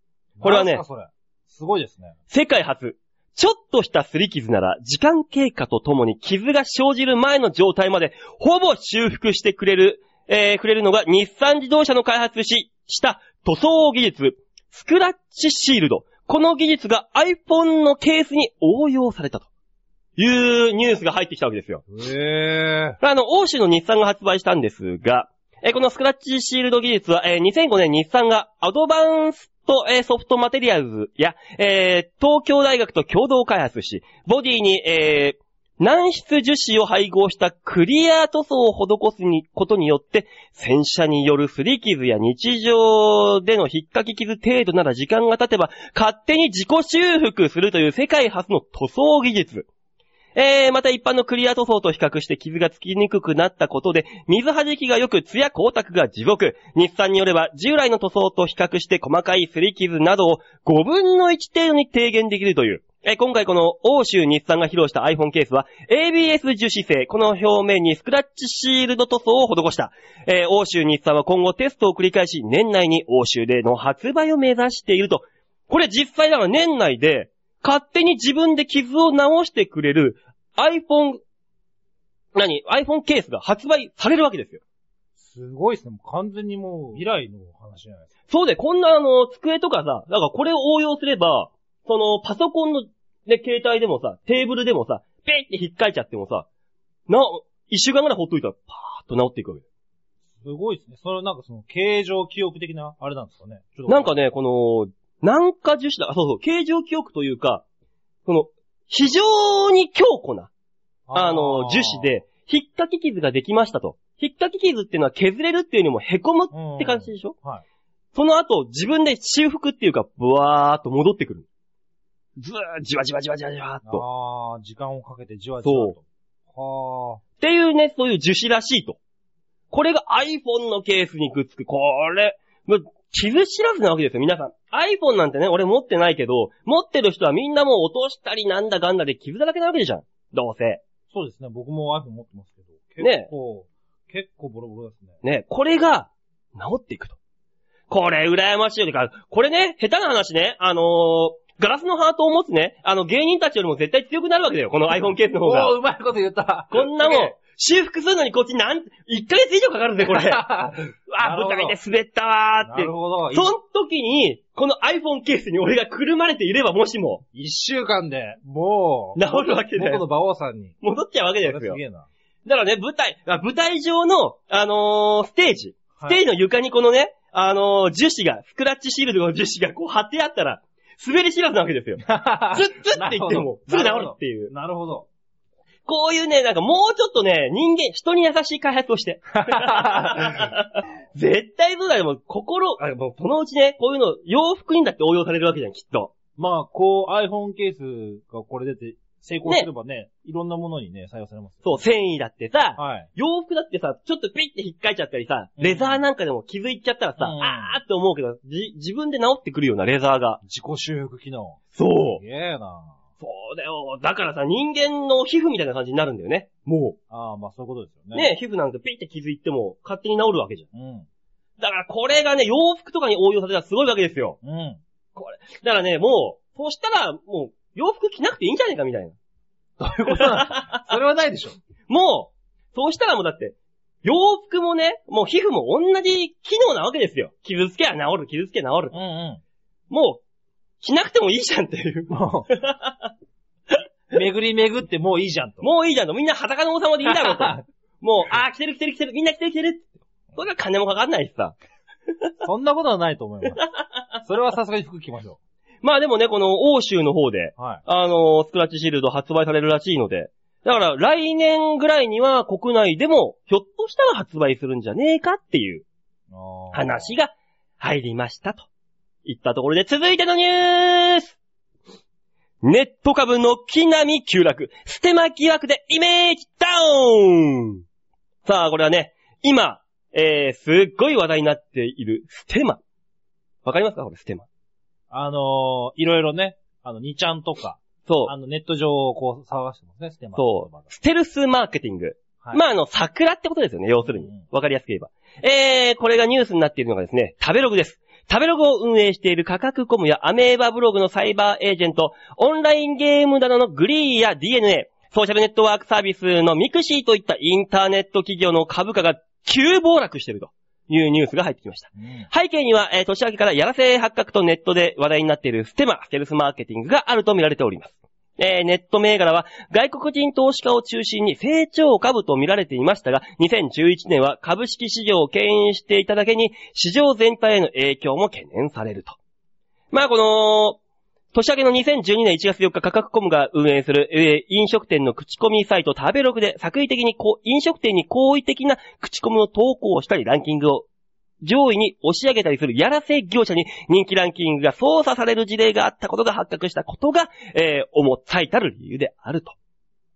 これはねなんすかそれすごいですね。世界初、ちょっとした擦り傷なら、時間経過とともに傷が生じる前の状態まで、ほぼ修復してくれる、えー、くれるのが日産自動車の開発し、した塗装技術、スクラッチシールド。この技術が iPhone のケースに応用されたというニュースが入ってきたわけですよ。えあの、欧州の日産が発売したんですが、えーこのスクラッチシールド技術は、えー2005年日産がアドバンスト、えーソフトマテリアルズや、えー東京大学と共同開発し、ボディに、えー軟質樹脂を配合したクリア塗装を施すにことによって、洗車による擦り傷や日常での引っかき傷程度なら時間が経てば勝手に自己修復するという世界初の塗装技術。えー、また一般のクリア塗装と比較して傷がつきにくくなったことで、水弾きが良く、艶光沢が地獄。日産によれば、従来の塗装と比較して細かい擦り傷などを5分の1程度に低減できるという。えー今回この欧州日産が披露した iPhone ケースは ABS 樹脂製。この表面にスクラッチシールド塗装を施した。えー欧州日産は今後テストを繰り返し、年内に欧州での発売を目指していると。これ実際だから年内で、勝手に自分で傷を治してくれる iPhone、何 ?iPhone ケースが発売されるわけですよ。すごいですね。もう完全にもう、未来の話じゃないですか。そうで、こんなあの、机とかさ、なんかこれを応用すれば、その、パソコンの、ね、携帯でもさ、テーブルでもさ、ペッて引っかいちゃってもさ、な、一週間ぐらいほっといたら、パーッと治っていくわけ。すごいですね。それはなんかその、形状記憶的な、あれなんですかね。ちょっとなんかね、この、軟化樹脂だ、あ、そうそう、形状記憶というか、その、非常に強固な、あの、樹脂、で、引っかき傷ができましたと。引っかき傷っていうのは削れるっていうよりも凹っむって感じでしょはい。その後、自分で修復っていうか、ブワーっと戻ってくる。ずー、じわじわじわじわじわーっと。ああ、時間をかけてじわじわと。はっていうね、そういう樹脂らしいと。これが iPhone のケースにくっつく。これ、もう傷知らずなわけですよ、皆さん。iPhone なんてね、俺持ってないけど、持ってる人はみんなもう落としたりなんだかんだで傷だらけなわけじゃん。どうせ。あ。そうですね。僕も iPhone 持ってますけど。ね結構、結構ボロボロですね。ね、これが、治っていくと。これ、羨ましいよりか、これね、下手な話ね、あのーガラスのハートを持つね、あの、芸人たちよりも絶対強くなるわけだよ、この iPhone ケースの方が。うまいこと言った、こんなもん修復するのにこっちなん、1ヶ月以上かかるぜ、こ れ。あ、なるほ舞ど台で滑ったわーっなてる。ほ ど。その時に、この iPhone ケースに俺がくるまれていれば、もしも、一週間で、もう、治るわけだ僕のよ。馬王さんに。戻っちゃうわけでこすれよす。げえな。だからね、舞台、あ舞台上の、あのーステージ。ステーはいジの床にこのね、あのー樹脂が、スクラッチシールドの樹脂がこう貼ってあったら、滑り知らずなわけですよ。ツッツッって言っても、すぐ治るっていう。 なるほど。こういうね、なんかもうちょっとね、人間、人に優しい開発 をして。絶対そうだよ、もう心、あもうそのうちね、こういうの、洋服にだって応用されるわけじゃん、きっと。まあ、こう、iPhone ケースがこれ出て成功すればね、いろんなものにね、採用されます。そう、繊維だってさ、はい。洋服だってさ、ちょっとピッて引っかいちゃったりさ、うんレザーなんかでも気づいちゃったらさ、うんあーって思うけど、じ、自分で治ってくるようなレザーが。自己修復機能。そうす。げえな。そうだよ。だからさ、人間の皮膚みたいな感じになるんだよね。もああ、まあそういうことですよう。ね。ね、皮膚なんかピッて気づいても勝手に治るわけじゃん。うん。だからこれがね、洋服とかに応用されたらすごいわけですよ。うん。だからね、もう、そうしたら、もう、洋服着なくていいんじゃないかみたいな。どういうことなのそれはないでしょ。もう、そうしたらもうだって、洋服もね、もう皮膚も同じ機能なわけですよ。傷つけは治る、傷つけは治るう。んうもう、着なくてもいいじゃんっていう。ん。もう、巡り巡ってもういいじゃんと。もういいじゃんと。みんな裸の王様でいいだろうと。もう、あー着てる着てる着てる、みんな着てる着てる。それは金もかかんないしさ。そんなことはないと思います。それはさすがに服着ましょまあでもね、この欧州の方で、う。はい。あのースクラッチシールド発売されるらしいので、だから来年ぐらいには国内でも、ひょっとしたら発売するんじゃねえかっていうあー話が入りましたと。いったところで続いてのニュースネット株の木並急落。ステマ疑惑でイメージダウンさあ、これはね、今、えー、すっごい話題になっているステマ。わかりますかこれステマ。あのー、いろいろね、あの、2ちゃんとか、そう。あの、ネット上をこう探してますね、ステマそまだう。ステルスマーケティング。はいまあ、あの、桜ってことですよね、要するにうん。わかりやすく言えば。えー、これがニュースになっているのがですね、食べログです。食べログを運営している価格コムやアメーバブログのサイバーエージェント、オンラインゲームなどのグリーや DNA、ソーシャルネットワークサービスのミクシーといったインターネット企業の株価が急暴落しているというニュースが入ってきました。背景には、えー年明けからやらせ発覚とネットで話題になっているステマ、セルスマーケティングがあると見られております。えーネット銘柄は外国人投資家を中心に成長株と見られていましたが、2011年は株式市場を牽引していただけに、市場全体への影響も懸念されると。まあ、この、年明けの2012年1月4日、価格コムが運営する、えー飲食店の口コミサイト食べログで、作為的にこう飲食店に好意的な口コミの投稿をしたり、ランキングを上位に押し上げたりするやらせ業者に人気ランキングが操作される事例があったことが発覚したことが、えー、重最たる理由であると。